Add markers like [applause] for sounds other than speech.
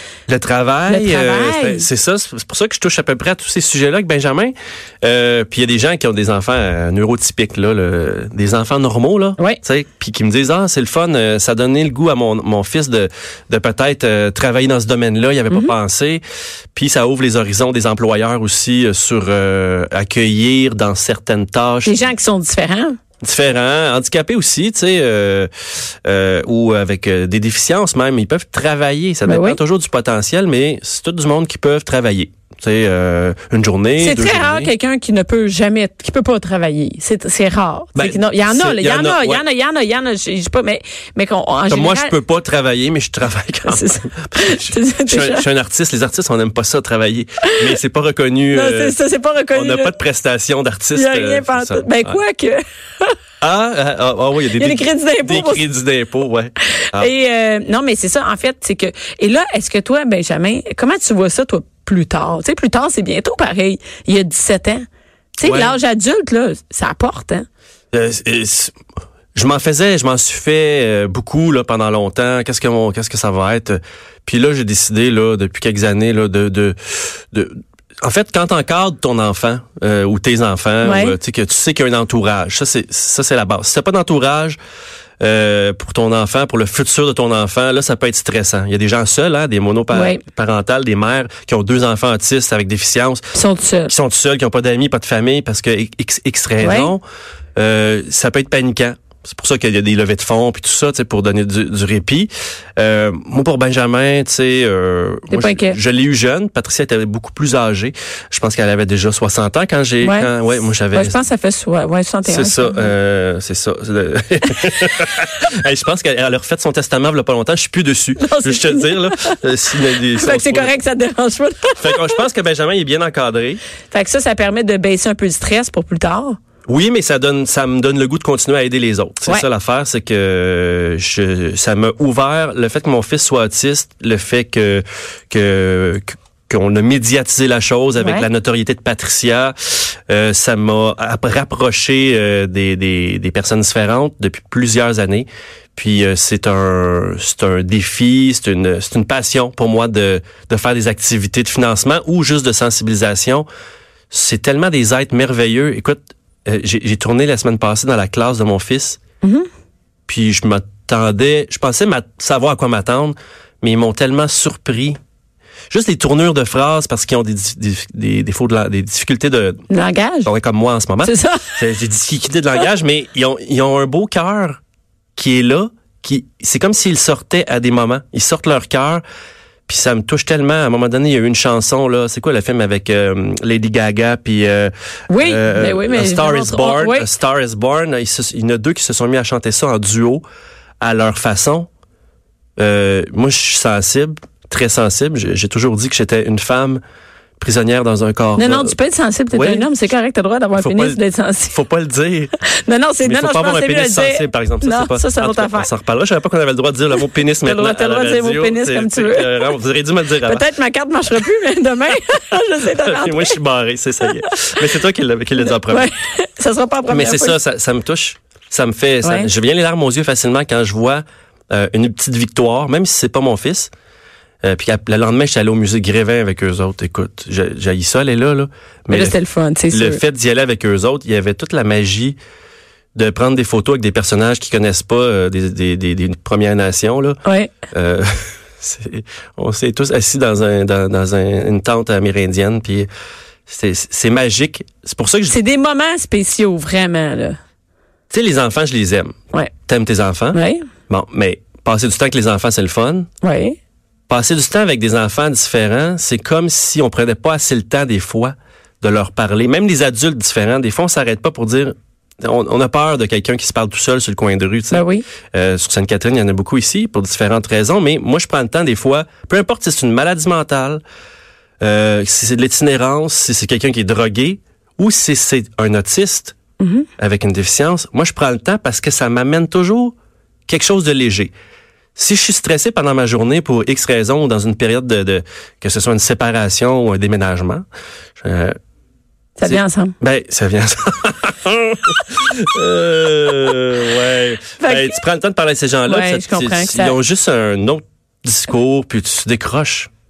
Le travail, Le euh, travail. c'est- c'est ça. C'est pour ça que je touche à peu près à tous ces sujets-là avec Benjamin. Euh, puis il y a des gens qui ont des enfants euh, neurotypiques, là, le- des enfants normaux, là. Ouais. tu sais, Puis qui me disent ah c'est le fun, euh, ça a donné le goût à mon, mon fils de, de peut-être euh, travailler dans ce domaine-là. Il avait Mhm. pas pensé. Puis ça ouvre les horizons des employeurs aussi euh, sur euh, accueillir dans certaines tâches Des gens qui sont différents. différents, handicapés aussi, tu sais, euh, euh, ou avec euh, des déficiences même, ils peuvent travailler. Ça Ben dépend oui. toujours du potentiel, mais c'est tout du monde qui peuvent travailler. Tu sais, euh, une journée, C'est deux très rare journées. quelqu'un qui ne peut jamais, qui peut pas travailler. C'est c'est rare. Ben, C'est que non, Il y en a, c'est- là, il y en a, il y en a, il y en a, il y en a. Je je sais pas, mais mais qu'on en Comme général. moi, je peux pas travailler, mais je travaille quand même. [laughs] C'est ça. je, je suis un- je suis un artiste. Les artistes, on n'aime pas ça travailler, mais c'est pas reconnu. Non, euh, c'est ça, c'est pas on reconnu. n'a là. pas de prestations Il d'artiste. y a euh, rien c'est ça. partout. Ben Ah. quoi que. Ah, ah, ah, ah oui, il y a des, Il y a des crédits d'impôt Des pour ça. crédits d'impôt, ouais. Ah. Et euh, non, mais c'est ça, en fait, c'est que. Et là, est-ce que toi, Benjamin, comment tu vois ça, toi, plus tard? Tu sais, plus tard, c'est bientôt pareil. Il y a 17 ans. Tu sais, Ouais. l'âge adulte, là, ça apporte, hein? Euh, euh, c- je m'en faisais, je m'en suis fait euh, beaucoup là pendant longtemps. Qu'est-ce que mon, qu'est-ce que ça va être Puis là, j'ai décidé là depuis quelques années là de de, de en fait, quand t'encadres ton enfant euh, ou tes enfants, Ouais. ou, euh, tu sais que tu sais qu'il y a un entourage. Ça c'est ça c'est la base. Si t'as pas d'entourage euh, pour ton enfant, pour le futur de ton enfant, là ça peut être stressant. Il y a des gens seuls, hein, des Ouais. monoparentales, des mères qui ont deux enfants autistes avec déficience Ils sont tout seuls. qui sont tout seuls, qui n'ont pas d'amis, pas de famille, parce que X, X raison, euh, ça peut être paniquant. C'est pour ça qu'il y a des levées de fonds puis tout ça, tu sais, pour donner du, du répit. Euh, moi, pour Benjamin, tu sais, euh, T'es moi, pas je- inquiet. je, l'ai eu jeune. Patricia était beaucoup plus âgée. Je pense qu'elle avait déjà 60 ans quand j'ai... quand- ouais moi, j'avais... Ouais, je pense que ça fait soi. Ouais, 61. C'est ça, euh, c'est ça. C'est le- [laughs] Hey, je pense qu'elle elle a refait son testament il y a pas longtemps. Je suis plus dessus. Non, je c'est veux te le dire là. Euh, s'il y a [laughs] [laughs] des- Fait que c'est correct, ça te dérange pas. [laughs] Fait que je pense que Benjamin il est bien encadré. fait que ça, ça permet de baisser un peu le stress pour plus tard. Oui, mais ça donne, ça me donne le goût de continuer à aider les autres. C'est Ouais. ça l'affaire, c'est que je, ça m'a ouvert le fait que mon fils soit autiste, le fait que que que- qu'on a médiatisé la chose avec Ouais. la notoriété de Patricia, euh, ça m'a app- rapproché euh, des, des, des personnes différentes depuis plusieurs années. Puis euh, c'est un c'est un défi, c'est une c'est une passion pour moi de de faire des activités de financement ou juste de sensibilisation c'est tellement des êtres merveilleux. Écoute, euh, j'ai j'ai tourné la semaine passée dans la classe de mon fils. Puis je m'attendais, je pensais m'a- savoir à quoi m'attendre, mais ils m'ont tellement surpris. Juste les tournures de phrases parce qu'ils ont des, dif- des, des défauts de la- des difficultés de Langage. parler comme moi en ce moment. C'est ça. C'est- J'ai difficulté de langage, mais ils ont, ils ont un beau cœur qui est là, qui c'est comme s'ils sortaient à des moments. Ils sortent leur cœur, puis ça me touche tellement. À un moment donné, il y a eu une chanson là, c'est quoi le film avec euh, Lady Gaga puis euh, Oui, euh, mais oui, mais A Star is on- Born, oui. A Star is Born. Ils se- il y en a deux qui se sont mis à chanter ça en duo à leur façon. Euh, moi, je suis sensible, très sensible. J'ai j'ai toujours dit que j'étais une femme prisonnière dans un corps. Non, de- non, tu peux être sensible, t'es Oui. un homme, c'est correct, t'as le droit d'avoir un Faut pas pénis le- d'être sensible. [laughs] Faut pas le dire. Non, non, c'est, Mais non, faut non, je pas avoir un pensais mieux le pénis dire. sensible, par exemple. Ça, non, c'est pas, ça, c'est En notre tout cas, affaire. On s'en reparlera. Je savais pas qu'on avait le droit de dire le mot pénis le maintenant. droit- t'as le à la droit de dire radio. mot pénis C'est- comme tu c'est veux. écœurant. Vous auriez dû me le dire avant. Peut-être ma carte marchera plus, mais demain, [laughs] je sais [laughs] t'en Moi, je suis barré, c'est ça. y est. Mais c'est toi qui l'as qui l'as dit en premier. Ouais. [laughs] ça sera pas la première Mais c'est fois. ça, ça, ça me touche. Ça me fait. ça- Ouais. je viens les larmes aux yeux facilement quand je vois euh, une petite victoire, même si c'est pas mon fils. Euh, puis le lendemain, je suis allé au musée Grévin avec eux autres. Écoute, j'ai j'ai ça, aller là, là. Mais là, le- c'était le fun, c'est sûr. le fait d'y aller avec eux autres, il y avait toute la magie de prendre des photos avec des personnages qui connaissent pas euh, des, des, des, des Premières Nations là. Ouais. Euh, [laughs] c'est- on s'est tous assis dans un dans, dans un- une tente amérindienne puis c'est c'est magique. C'est pour ça que je tu C'est des moments spéciaux, vraiment, là. sais les enfants, je les aime. Ouais. T'aimes tes enfants Ouais. Bon, mais passer du temps avec les enfants, c'est le fun. Ouais. passer du temps avec des enfants différents, c'est comme si on prenait pas assez le temps des fois de leur parler. Même les adultes différents, des fois, on s'arrête pas pour dire. On, on a peur de quelqu'un qui se parle tout seul sur le coin de rue. tu sais. Ben oui. Euh, sur Sainte-Catherine, il y en a beaucoup ici pour différentes raisons, mais moi, je prends le temps des fois, peu importe si c'est une maladie mentale, euh, si c'est de l'itinérance, si c'est quelqu'un qui est drogué ou si c'est un autiste avec une déficience, moi, je prends le temps parce que ça m'amène toujours quelque chose de léger. Si je suis stressé pendant ma journée pour X raison ou dans une période de, de- que ce soit une séparation ou un déménagement, euh, Ça C'est- vient ensemble. ben, ça [laughs] vient. euh, ouais. Fait Ben, que- tu prends le temps de parler à ces gens-là. Ouais, puis ça- je comprends c'est- que ça- Ils ont juste un autre discours, puis tu décroches.